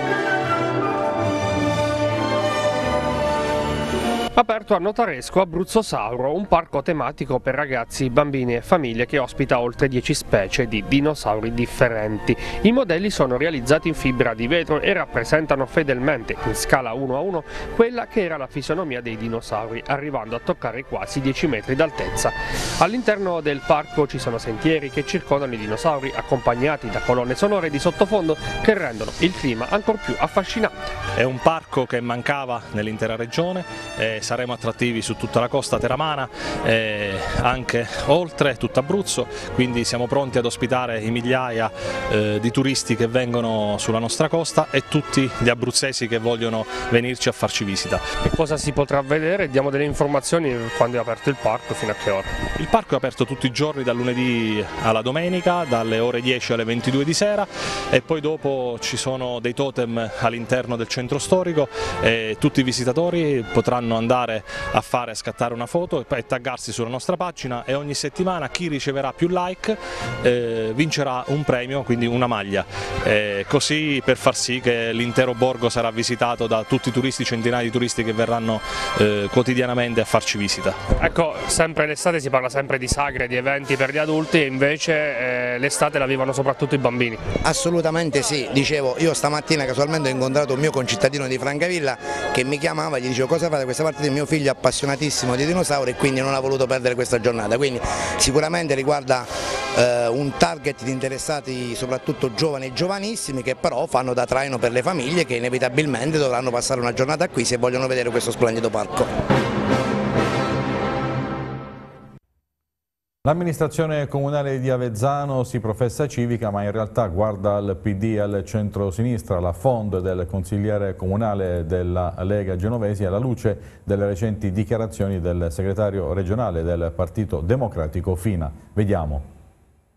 Aperto a Notaresco Abruzzo Sauro, un parco tematico per ragazzi, bambini e famiglie che ospita oltre 10 specie di dinosauri differenti. I modelli sono realizzati in fibra di vetro e rappresentano fedelmente, in scala 1 a 1, quella che era la fisionomia dei dinosauri, arrivando a toccare quasi 10 metri d'altezza. All'interno del parco ci sono sentieri che circondano i dinosauri, accompagnati da colonne sonore di sottofondo che rendono il clima ancora più affascinante. È un parco che mancava nell'intera regione, eh, saremo attrattivi su tutta la costa teramana, eh, anche oltre tutto Abruzzo, quindi siamo pronti ad ospitare i migliaia eh, di turisti che vengono sulla nostra costa e tutti gli abruzzesi che vogliono venirci a farci visita. E cosa si potrà vedere? Diamo delle informazioni quando è aperto il parco, fino a che ora? Il parco è aperto tutti i giorni dal lunedì alla domenica, dalle ore 10 alle 22 di sera e poi dopo ci sono dei totem all'interno del centro storico e tutti i visitatori potranno andare andare a fare scattare una foto e taggarsi sulla nostra pagina e ogni settimana chi riceverà più like eh, vincerà un premio, quindi una maglia, eh, così per far sì che l'intero borgo sarà visitato da tutti i turisti, centinaia di turisti che verranno eh, quotidianamente a farci visita. Ecco, sempre l'estate si parla sempre di sagre, di eventi per gli adulti e invece eh, l'estate la vivono soprattutto i bambini. Assolutamente sì, dicevo, io stamattina casualmente ho incontrato un mio concittadino di Francavilla che mi chiamava e gli dicevo cosa fate questa parte di mio figlio appassionatissimo di dinosauri e quindi non ha voluto perdere questa giornata, quindi sicuramente riguarda eh, un target di interessati soprattutto giovani e giovanissimi che però fanno da traino per le famiglie che inevitabilmente dovranno passare una giornata qui se vogliono vedere questo splendido parco. L'amministrazione comunale di Avezzano si professa civica ma in realtà guarda al PD al centro-sinistra. La fond del consigliere comunale della Lega Genovesi alla luce delle recenti dichiarazioni del segretario regionale del Partito Democratico Fina. Vediamo.